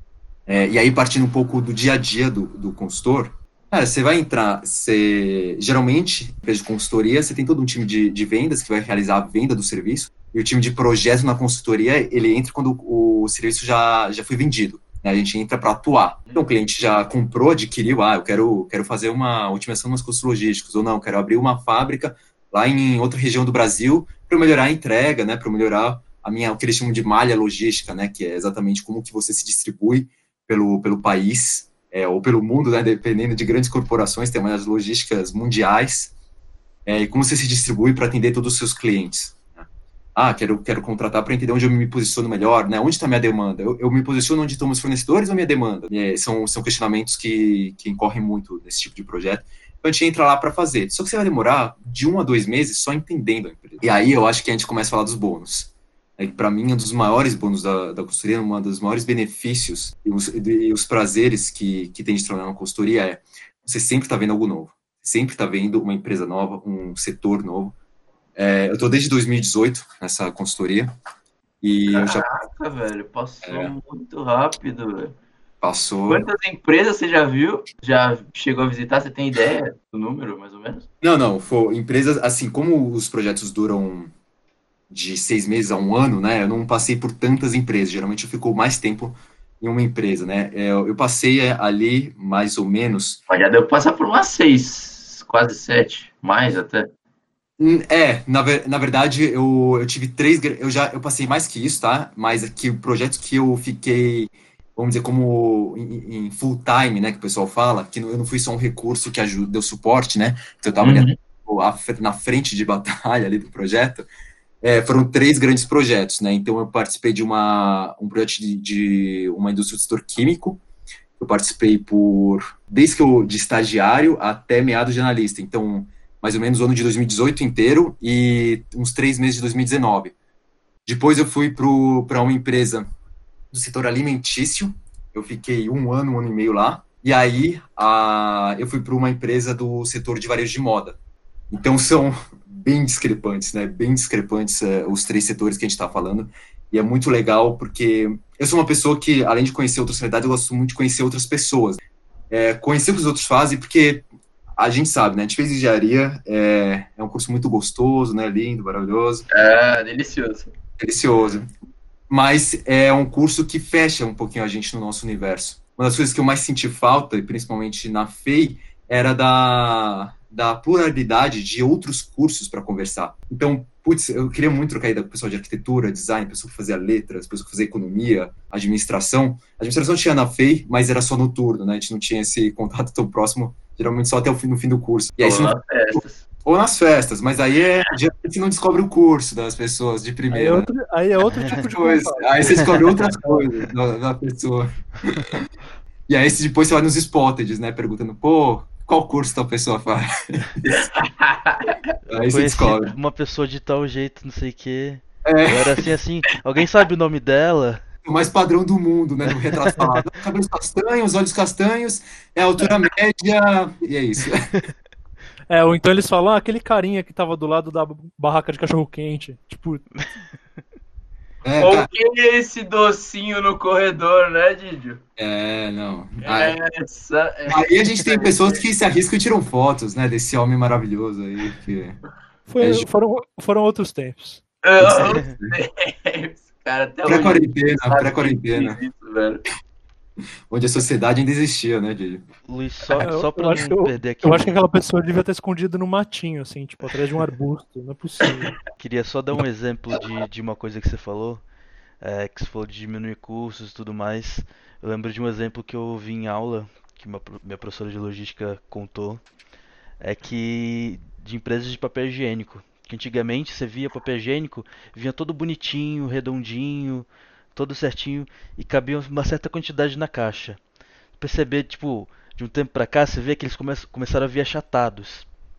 É, e aí, partindo um pouco do dia a dia do, do consultor, cara, você vai entrar, você, geralmente, em vez de consultoria, você tem todo um time de, de vendas que vai realizar a venda do serviço, e o time de projeto na consultoria, ele entra quando o, o serviço já, já foi vendido. Né? A gente entra para atuar. Então, o cliente já comprou, adquiriu, ah, eu quero, quero fazer uma otimização nos custos logísticos, ou não, quero abrir uma fábrica lá em outra região do Brasil para melhorar a entrega, né, para melhorar a minha, o que eles chamam de malha logística, né, que é exatamente como que você se distribui pelo, pelo país é, ou pelo mundo, né, dependendo de grandes corporações, tem malhas logísticas mundiais, é, e como você se distribui para atender todos os seus clientes. Ah, quero, quero contratar para entender onde eu me posiciono melhor, né, onde está minha demanda? Eu, eu, me posiciono onde estão meus fornecedores ou minha demanda? É, são, são questionamentos que, que incorrem muito nesse tipo de projeto. Então a gente entra lá para fazer. Só que você vai demorar de um a dois meses só entendendo a empresa. E aí eu acho que a gente começa a falar dos bônus é para mim um dos maiores bônus da, da consultoria, um dos maiores benefícios e os, e os prazeres que, que tem de trabalhar na consultoria é você sempre está vendo algo novo, sempre está vendo uma empresa nova, um setor novo. É, eu estou desde 2018 nessa consultoria e Caraca, já velho, passou é. muito rápido, velho. Passou. Quantas empresas você já viu? Já chegou a visitar? Você tem ideia do número, mais ou menos? Não, não. For, empresas, assim, como os projetos duram de seis meses a um ano, né? Eu não passei por tantas empresas. Geralmente eu fico mais tempo em uma empresa, né? Eu, eu passei ali mais ou menos. Mas já deu pra passar por umas seis, quase sete, mais até. É, na, na verdade eu, eu tive três. Eu já eu passei mais que isso, tá? Mas aqui projetos que eu fiquei, vamos dizer, como em, em, full time, né? Que o pessoal fala, que eu não fui só um recurso que ajuda, deu suporte, né? Que eu tava uhum. na frente de batalha ali do projeto. É, foram três grandes projetos, né? Então eu participei de uma um projeto de, de, uma indústria do setor químico. Eu participei por desde que eu de estagiário até meados de analista. Então mais ou menos o ano de 2018 inteiro e uns três meses de 2019. Depois eu fui para uma empresa do setor alimentício. Eu fiquei um ano, um ano e meio lá. E aí a, eu fui para uma empresa do setor de varejo de moda. Então são bem discrepantes, né? Bem discrepantes uh, os três setores que a gente está falando. E é muito legal porque eu sou uma pessoa que, além de conhecer outras realidades, eu gosto muito de conhecer outras pessoas. É, conhecer o que os outros fazem, porque a gente sabe, né? A gente fez engenharia, é, é um curso muito gostoso, né? Lindo, maravilhoso. É, delicioso. Delicioso. Mas é um curso que fecha um pouquinho a gente no nosso universo. Uma das coisas que eu mais senti falta, e principalmente na FEI, era da, da pluralidade de outros cursos para conversar. Então, putz, eu queria muito trocar ideia com o pessoal de arquitetura, design, pessoal que fazia letras, pessoal que fazia economia, administração. A administração tinha na FEI, mas era só noturno, né? A gente não tinha esse contato tão próximo, geralmente só até o fim, no fim do curso. E aí, Ou não... nas festas. Ou nas festas, mas aí é, geralmente você não descobre o curso das pessoas de Aí é primeira. outro, aí é outro tipo de contato. aí você descobre outras coisas da, da pessoa. E aí depois você vai nos spottages, né? Perguntando, pô, qual curso tal pessoa faz? Aí você descobre. uma pessoa de tal jeito, não sei o quê. É. Era assim, assim. Alguém sabe o nome dela? O mais padrão do mundo, né? No retrato falado. Cabelos castanhos, olhos castanhos, é a altura média, e é isso. É, ou então eles falam, ah, aquele carinha que tava do lado da barraca de cachorro quente. Tipo, É, Ou cara, que é esse docinho no corredor, né, Didio? é, não. Aí, Essa é... aí a gente tem pessoas que se arriscam e tiram fotos, né? Desse homem maravilhoso aí. Que... foi- É, foram, foram outros tempos. Eu não sei. Cara, até Pré-quarentena, pré-quarentena. Onde a sociedade ainda existia, né, Didi? Luiz, só, É, eu- só pra eu acho que não eu- perder aqui. Eu acho que aquela pessoa devia ter escondido no matinho, assim, tipo, atrás de um arbusto. Não é possível. Queria só dar um exemplo de, de uma coisa que você falou, é, que você falou de diminuir custos e tudo mais. Eu lembro de um exemplo que eu ouvi em aula, que uma minha professora de logística contou, é que de empresas de papel higiênico. Que antigamente você via papel higiênico, vinha todo bonitinho, redondinho, todo certinho, e cabia uma certa quantidade na caixa. Perceber, tipo, de um tempo pra cá, você vê que eles come começaram a vir achatados.